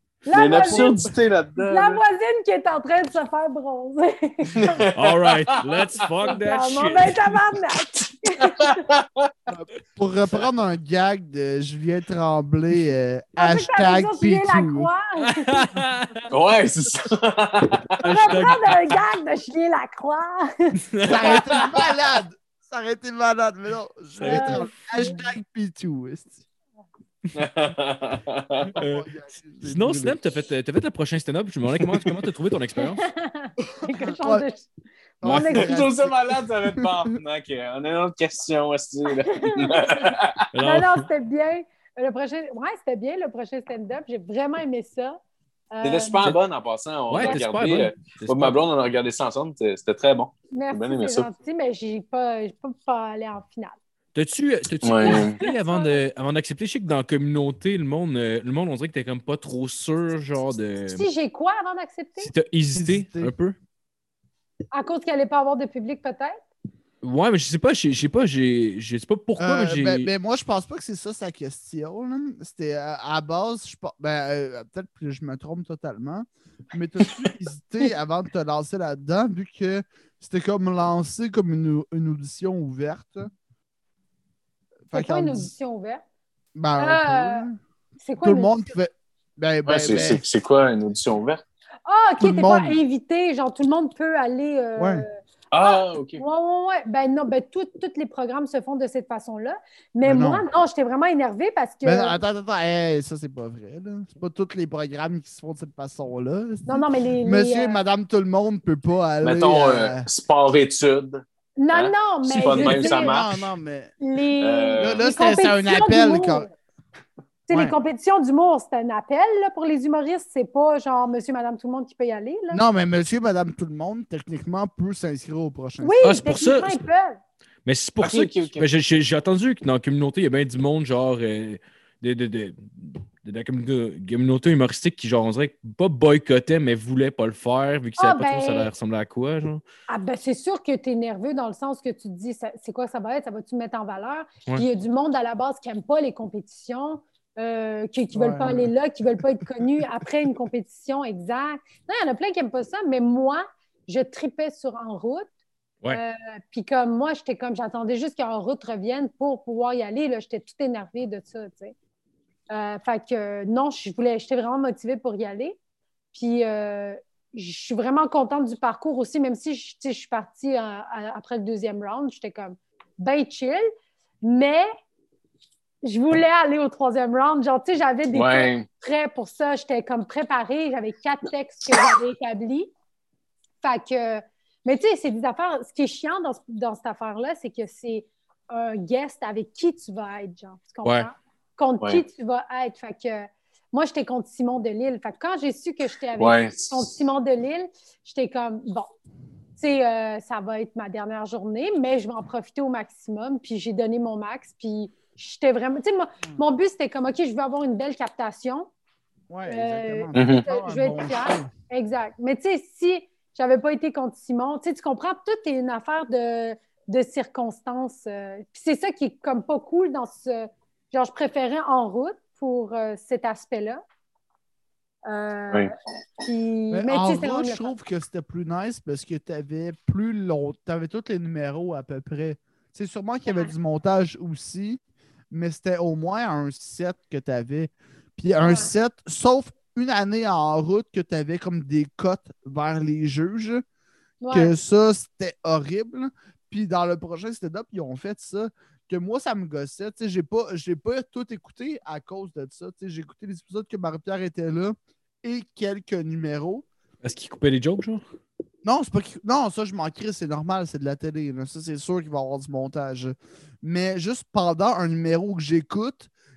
Il y a La une voisine, absurdité là-dedans. la là. voisine qui est en train de se faire bronzer. All right, let's fuck that Dans mon shit. bain tabarnak. pour reprendre un gag de Julien Tremblay, euh, hashtag Hashtag PQ. Lacroix. Ouais, c'est ça. Hashtag- Reprendre un gag de Julien Lacroix. Ça aurait été malade! Ça aurait été malade, mais non. Julien aurait été- Tremblay, hashtag PQ. esti. Oh, Euh, Sinon, Snap, t'as fait, t'as fait le prochain stand-up. Je me demandais comment comment t'as trouvé ton expérience. Quelque chose de... Mon Ouais. ex- Je trouve ça malade, ça va être pas. Ok, on a une autre question aussi. là. Non, Alors, non, c'était bien. Le prochain... Ouais, c'était bien le prochain stand-up. J'ai vraiment aimé ça. Euh, T'étais super bonne en passant. On ouais, a t'es super regardé, euh, bonne. T'es Moi, ma super- blonde, on a regardé ça ensemble. C'était c'était très bon. Merci, bien aimé c'est ça. gentil, mais j'ai pas, j'ai pas, pas allé en finale. T'as-tu t'as-tu Ouais. hésité avant de- avant d'accepter? Je sais que dans la communauté, le monde, euh, le monde on dirait que t'es comme pas trop sûr, genre Euh, de. Si j'ai quoi avant d'accepter? Si t'as hésité Hésité. un peu? À cause qu'il n'allait pas avoir de public, peut-être? Ouais, mais je sais pas, je je sais pas, j'ai- je sais pas pourquoi Euh, mais j'ai. ben- ben, moi, je pense pas que c'est ça sa question. là. C'était euh, à la base, je pense- ben, euh, peut-être que je me trompe totalement, mais t'as-tu hésité avant de te lancer là-dedans, vu que c'était comme lancé comme une, une audition ouverte? C'est pas qu'on une dis- audition ouverte. ben, un Euh, peu, là. C'est quoi Tout le une monde audition? pouvait. Ben, ben, Ouais, c'est- ben, c'est c'est quoi une audition ouverte? Ah, tout le ok, t'es pas monde. invité. Genre, tout le monde peut aller. euh, Ouais. Ah, ok. Ouais, ouais, ouais. Ben non, ben tout- tous les programmes se font de cette façon-là. Mais Ben non. moi, non, j'étais vraiment énervée parce que. ben, non, attends, attends, hey, ça, c'est pas vrai. là. C'est pas tous les programmes qui se font de cette façon-là. non, non, mais les. les, Monsieur et euh, madame, tout le monde peut pas aller. Mettons, euh, euh, sport-études. Non, hein? non, mais. C'est pas de je veux même, ça dire, marche. Non, non, mais. Les, Euh, Là, Là, là les c'est c'est un compétitions appel. d'humour. quand- Tu sais, Ouais. Les compétitions d'humour, c'est un appel là, pour les humoristes. C'est pas genre monsieur, madame, tout le monde qui peut y aller. Là. Non, mais monsieur, madame, tout le monde, techniquement, peut s'inscrire au prochain. Oui, Ah, c'est pour ça- techniquement, ils peuvent. Mais c'est pour Ah, ça ok, que ok. ben, j'ai- j'ai j'ai entendu que dans la communauté, il y a bien du monde, genre, euh, de, de, de- de la communauté, communauté humoristique qui, genre, on dirait que pas boycottait, mais voulait pas le faire, vu qu'ils Ah, savaient pas trop ben- ça leur ressemblait à quoi, genre. Ah ben c'est sûr que tu es nerveux dans le sens que tu te dis ça- c'est quoi que ça va être, ça va-tu me mettre en valeur? Ouais. Puis il y a du monde à la base qui n'aime pas les compétitions, euh, qui ne veulent Ouais, pas ouais. aller là, qui ne veulent pas être connus après une compétition, exact. Non, il y en a plein qui n'aiment pas ça, mais moi, je tripais sur En route. Ouais. Euh, puis comme moi, j'étais comme j'attendais juste qu'En route revienne pour pouvoir y aller. là. J'étais tout énervée de ça, tu sais. Euh, fait que euh, non, je voulais, j'étais vraiment motivée pour y aller. Puis euh, je suis vraiment contente du parcours aussi, même si je, tu sais, je suis partie euh, à- après le deuxième round, j'étais comme ben chill, mais je voulais aller au troisième round. Genre, tu sais, j'avais des Ouais. prêt pour ça. J'étais comme préparée. J'avais quatre textes que j'avais établis. Fait que. Mais tu sais, c'est des affaires. Ce qui est chiant dans, ce- dans cette affaire-là, c'est que c'est un guest avec qui tu vas être, genre. Tu comprends? Ouais. Contre Ouais. qui tu vas être. Fait que. Moi, j'étais contre Simon Delille. Fait que quand j'ai su que j'étais avec Ouais. contre Simon Delille, j'étais comme, bon, tu sais, euh, ça va être ma dernière journée, mais je vais en profiter au maximum. Puis j'ai donné mon max. Puis j'étais vraiment. Tu sais, moi, mon but, c'était comme, OK, je veux avoir une belle captation. Ouais, Euh, exactement. Mhm. Ah, je vais être bon fière. show. Exact. Mais tu sais, si j'avais pas été contre Simon, tu sais, tu comprends, tout est une affaire de, de circonstances. euh, Puis c'est ça qui est comme pas cool dans ce. Genre, je préférais en route pour euh, cet aspect-là. Euh, Oui. puis- Mais mais en tu sais, c'est route, vraiment je le fun. trouve que c'était plus nice parce que tu avais plus long... avais tous les numéros à peu près. C'est sûrement qu'il y avait Ouais. du montage aussi, mais c'était au moins un set que tu avais. Puis un Ouais. set, sauf une année en route que tu avais comme des cotes vers les juges, Ouais. que ça, c'était horrible. Puis dans le prochain stand-up, ils ont fait ça. Que moi, ça me gossait. Tu sais, j'ai pas, j'ai pas tout écouté à cause de ça. Tu sais, j'ai écouté les épisodes que Marie-Pierre était là et quelques numéros. Est-ce qu'il coupait les jokes, genre? Non, c'est pas qu'il- Non, ça, je m'en crie, c'est normal, c'est de la télé. là. Ça, c'est sûr qu'il va y avoir du montage. Mais juste pendant un numéro que j'écoute,